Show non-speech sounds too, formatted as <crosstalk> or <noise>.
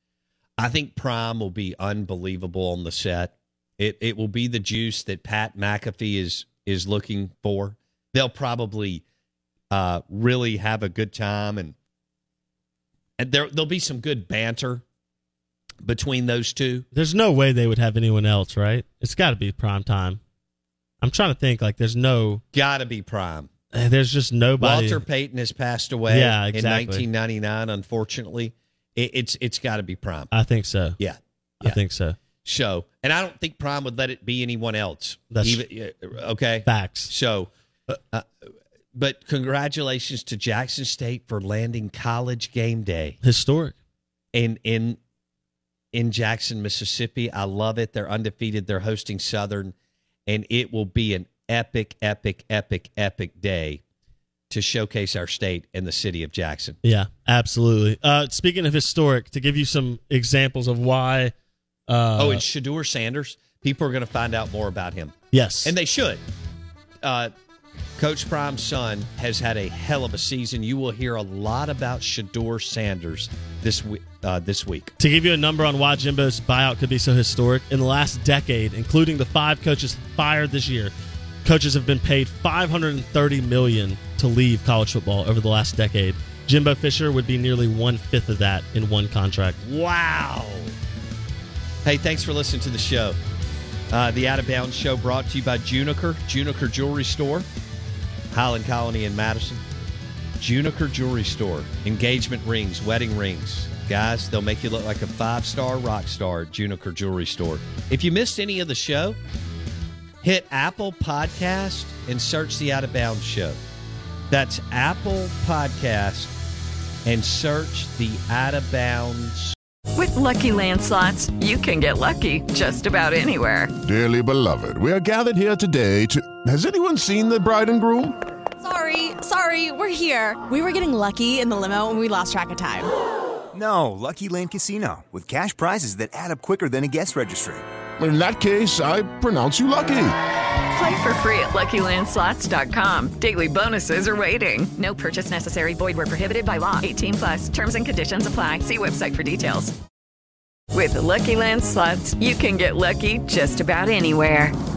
I think Prime will be unbelievable on the set. It it will be the juice that Pat McAfee is is looking for. They'll probably uh, really have a good time and and there there'll be some good banter between those two. There's no way they would have anyone else, right? It's got to be prime time. I'm trying to think. Like, there's no. Got to be Prime. Eh, There's just nobody. Walter Payton has passed away Yeah, in exactly. 1999. Unfortunately, it, it's it's got to be Prime. I think so. Yeah, I think so. So, and I don't think Prime would let it be anyone else. That's Even, uh, okay. Facts. So, uh, but congratulations to Jackson State for landing college game day Historic. in in in Jackson, Mississippi. I love it. They're undefeated. They're hosting Southern, and it will be an epic, epic, epic, epic day to showcase our state and the city of Jackson. Yeah, absolutely. Uh, speaking of historic, to give you some examples of why. Uh, oh, and Shedeur Sanders. People are going to find out more about him. Yes. And they should. Uh, Coach Prime's son has had a hell of a season. You will hear a lot about Shedeur Sanders this week. Uh, this week. To give you a number on why Jimbo's buyout could be so historic, in the last decade, including the five coaches fired this year, coaches have been paid 530 million to leave college football over the last decade. Jimbo Fisher would be nearly one fifth of that in one contract. Wow. Hey, thanks for listening to the show. Uh, the Out of Bounds Show brought to you by Juniker, Juniker Jewelry Store, Highland Colony in Madison. Juniker Jewelry Store. Engagement rings, wedding rings. Guys, they'll make you look like a five star rock star at Juniker Jewelry Store. If you missed any of the show, hit Apple Podcast and search the Out of Bounds Show. That's Apple Podcast and search the Out of Bounds. With Lucky Land slots, you can get lucky just about anywhere. Dearly beloved, we are gathered here today to. Has anyone seen the bride and groom? Sorry, sorry, we're here. We were getting lucky in the limo and we lost track of time. <gasps> No, Lucky Land Casino, with cash prizes that add up quicker than a guest registry. In that case, I pronounce you lucky. Play for free at LuckyLandSlots.com. Daily bonuses are waiting. No purchase necessary. Void where prohibited by law. 18 plus. Terms and conditions apply. See website for details. With the Lucky Land Slots, you can get lucky just about anywhere.